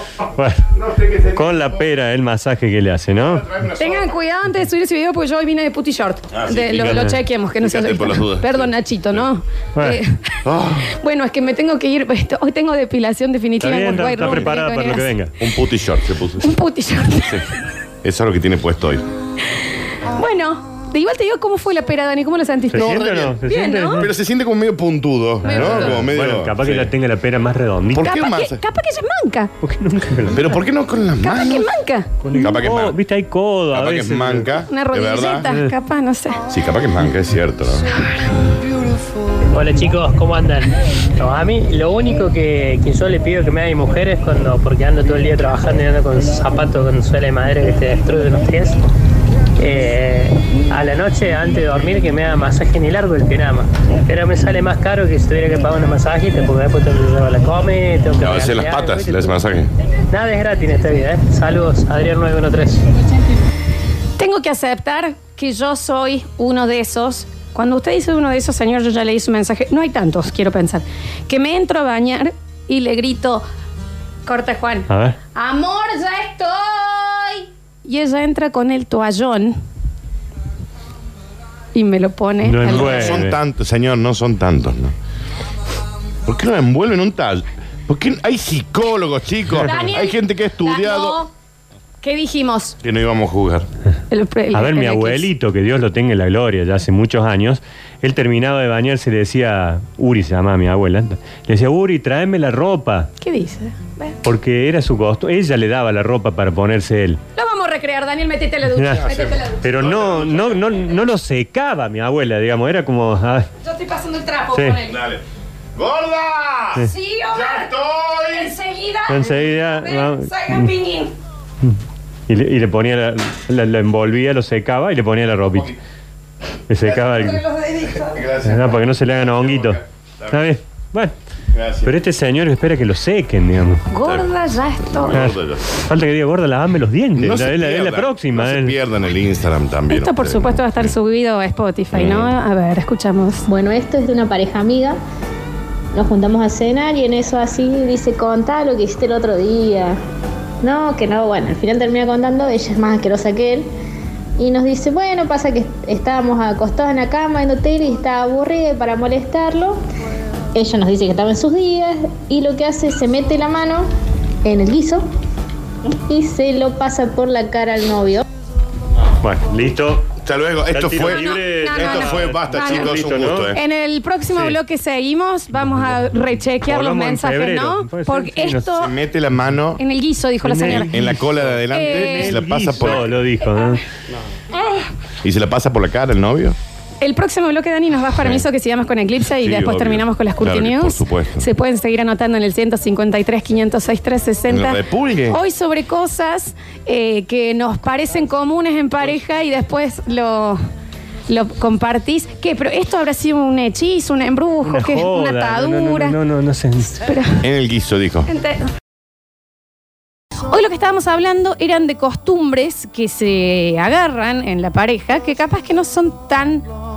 Bueno, con la pera el masaje que le hace, ¿no? Tengan cuidado antes de subir ese video porque yo hoy vine de puti short. Ah, sí, De- lo, fíjate. lo chequeemos, que no se Fíjate por las dudas. Perdón, Nachito, ¿no? Bueno. Eh, Ah. bueno, es que me tengo que ir. pues, Hoy tengo depilación definitiva Está bien, en está, Uruguay está Room. preparada Tengo para lo que ganas. venga. Un puti short se puso. Un puti short. Eso es lo que tiene puesto hoy. Bueno, de igual te digo cómo fue la pera, Dani, ¿cómo lo sentiste? Bien, ¿no? Pero se siente como medio puntudo, Medio ¿no? puntudo. Como medio, Bueno, capaz que sí. la tenga la pera más redondita. capaz, que, capaz que se manca. Pero ¿por qué no con las Capaz manos? que manca. Capaz que es manca. Viste, hay codo Capaz a que es veces. manca. Una de verdad. rodilleta, capaz, no sé. Sí, capaz que es manca, es cierto. ¿no? Hola chicos, ¿cómo andan? No, a mí lo único que, que yo le pido que me haga mi mujer es cuando, porque ando todo el día trabajando y ando con zapatos con suela de madera que te destruye los pies. eh, a la noche, antes de dormir, que me haga masaje en el largo del pirama. Pero me sale más caro que si tuviera que pagar una masajista, porque después tengo que llevar la come, tengo que... A veces las regatear, patas ¿viste? le hace masaje. Nada es gratis en esta vida, ¿eh? Saludos, Adrián 913. Tengo que aceptar que yo soy uno de esos Cuando usted dice uno de esos, señor, yo ya leí su mensaje. No hay tantos, quiero pensar. Que me entro a bañar y le grito, corta Juan. A ver. Amor, ya estoy. Y ella entra con el toallón y me lo pone. No al- envuelve. son tantos, señor, no son tantos, ¿no? ¿Por qué no envuelven un tal? Porque hay psicólogos, chicos. Daniel, hay gente que ha estudiado. Ganó. ¿Qué dijimos? Que no íbamos a jugar. El pre- el A ver, mi pre- abuelito, que Dios lo tenga en la gloria, ya hace muchos años, él terminaba de bañarse y le decía, Uri se llama mi abuela, le decía, Uri, tráeme la ropa, ¿Qué dice? Bueno, porque era su costo, ella le daba la ropa para ponerse él. Lo vamos a recrear, Daniel, metete a la ducha. Ya. metete a la ducha. Pero no, no, no, no lo secaba mi abuela, digamos, era como, ah, Yo estoy pasando el trapo Sí. con él. Dale. ¡Gorda! Sí. Sí, Omar. ¡Ya Enseguida. Enseguida, Ven, vamos. saca piñín. y le, y le ponía, la, la- la envolvía, lo secaba y le ponía la ropita. Le secaba el... Entre los deditos. Ah, para que no se le hagan honguitos. Está bien. Bueno. Pero este señor espera que lo sequen, digamos. Gorda, ya estoy. Ah, Falta que diga gorda, lavame los dientes. No La- se es la, es la pierdan, próxima. No se eh. pierdan el Instagram también. Esto, por ustedes. supuesto, va a estar subido a Spotify, ¿no? A ver, escuchamos. Bueno, esto es de una pareja amiga. Nos juntamos a cenar y en eso así dice, contá lo que hiciste el otro día. No, que no, bueno, al final termina contando, ella es más asquerosa que él. Y nos dice, bueno, pasa que estábamos acostados en la cama en hotel y estaba aburrida y para molestarlo. Ella nos dice que estaba en sus días y lo que hace es se mete la mano en el guiso y se lo pasa por la cara al novio. Bueno, listo. Hasta luego. Ya Esto tiro fue. libre. No, no, esto no, fue no. basta, No, no. chicos. Listo, un gusto, ¿no? ¿eh? En el próximo Sí. bloque seguimos, vamos a rechequear los Volvamos en mensajes, febrero. ¿no? Puede ser, Porque sí, no esto Se mete la mano en el guiso, dijo la en, señora. en la cola de adelante Eh, y se la pasa Guiso, por. lo dijo, Ah, ¿Y se la pasa por la cara el novio? El próximo bloque, Dani, nos das permiso que sigamos con Eclipse y Sí, después obvio. terminamos con las Claro Curti que por News. supuesto. Se pueden seguir anotando en el 153, 506, 360. En el repulgue. Hoy sobre cosas eh, que nos parecen comunes en pareja y después lo, lo compartís. ¿Qué? ¿Pero esto habrá sido un hechizo, un embrujo, Una ¿qué? joda, no, no, una no, atadura? No, no, no, sé. En el guiso, dijo. Gente. Hoy lo que estábamos hablando eran de costumbres que se agarran en la pareja, que capaz que no son tan